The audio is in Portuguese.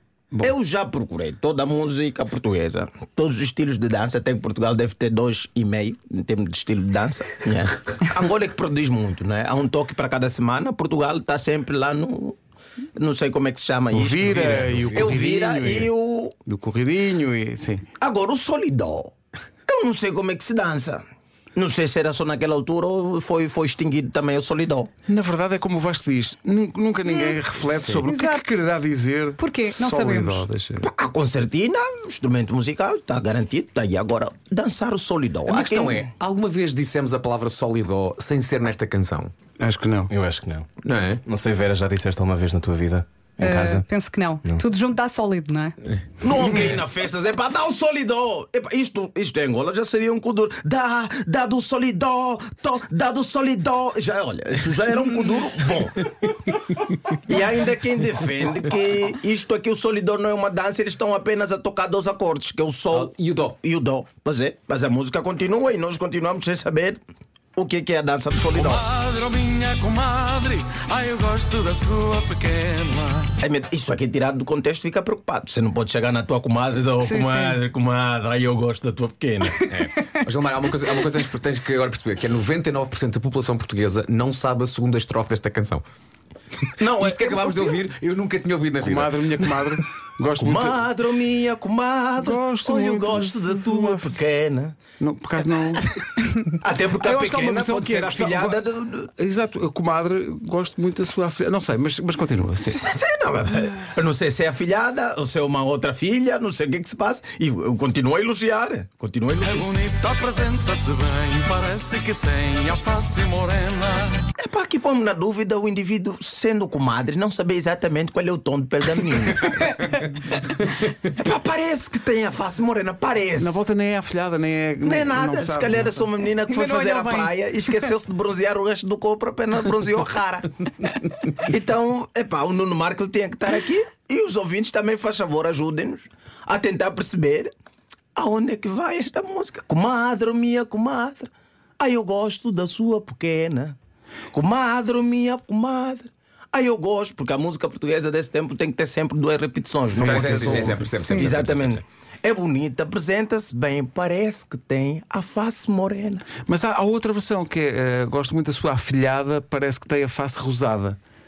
Eu já procurei toda a música portuguesa, todos os estilos de dança, até que Portugal deve ter dois e meio em termos de estilo de dança. né? Angola é que produz muito, né? Há um toque para cada semana. Portugal está sempre lá no. Não sei como é que se chama O isso. vira e o Eu vira corridinho. e o. Do corridinho e. Sim. Agora, o solidó. Eu não sei como é que se dança. Não sei se era só naquela altura ou foi, foi extinguido também o solidó. Na verdade, é como o Vasco diz: nun- nunca ninguém reflete sobre o que, é que Exato. quererá dizer. Porquê? Não só o sabemos. Lidó, deixa- A concertina, instrumento musical, está garantido, está aí. Agora, dançar o solidó. A Há minha questão quem- é: alguma vez dissemos a palavra solidó sem ser nesta canção? Acho que não. Eu acho que não. Não é? Não sei, Vera, já disseste alguma vez na tua vida? Em Eh, casa? penso que não. Tudo junto dá sólido, não é? Não há alguém na festa, é para dar o solidó. Epá, isto, isto em Angola já seria um kuduro. Dá, dá do solidó, to, dá do solidó. Já, olha, isso já era um kuduro bom. E ainda quem defende que isto aqui, o solidó, não é uma dança, eles estão apenas a tocar dois acordes, que é o sol Ah, E o dó. e o dó. Pois é, mas a música continua e nós continuamos sem saber o que que é a dança do solidó. Comadre, oh minha comadre, ai eu gosto da sua pequena. Ai, meu Deus, É Isso aqui tirado do contexto fica preocupado. Você não pode chegar na tua comadre e dizer, oh, Sim, comadre, comadre, aí eu gosto da tua pequena. Mas, Gilmar, há uma coisa, há uma coisa que tens que agora perceber: que é 99% da população portuguesa não sabe a segunda estrofe desta canção. Não, Isto que é- acabámos de ouvir, eu nunca tinha ouvido na vida. Comadre, minha comadre. Gosto muito. Comadre, minha comadre, Gosto olha, eu muito gosto da da tua pequena. Não, por acaso não. Até porque Ah, a eu acho que há uma pequena versão pode que ser é- a filhada do. do- Exato, a comadre, gosto muito da sua filha. Não sei, mas, mas continua. Sim. Sei não, Ah. eu não sei se é a filhada ou se é uma outra filha, não sei o que é que se passa. E eu continuo a elogiar. Continuo a É elogiar. bonita, apresenta-se bem, parece que tem a face morena. É para que põe na dúvida o indivíduo, sendo comadre, não saber exatamente qual é o tom de pele da menina. Pá, parece que tem a face morena, parece. Na volta nem é afilhada, nem é. Nem nada, se calhar é só uma menina que foi Ainda não fazer à olhou bem. praia e esqueceu-se de bronzear o resto do corpo, apenas bronzeou a cara. Então, epá, o Nuno Marco tinha que estar aqui e os ouvintes também, faz favor, ajudem-nos a tentar perceber aonde é que vai esta música. Comadre minha, comadre, ai eu gosto da sua pequena. Comadre minha, comadre. ai eu gosto, porque a música portuguesa desse tempo tem que ter sempre duas repetições. Não Sim, pode sim, ser sim, só sim, uma. sempre, sempre, sempre, sempre, Exatamente. sempre, É bonita, apresenta-se bem, parece que tem a face morena. Mas há, há outra versão que é. eh, gosto muito da sua afilhada, parece que tem a face rosada.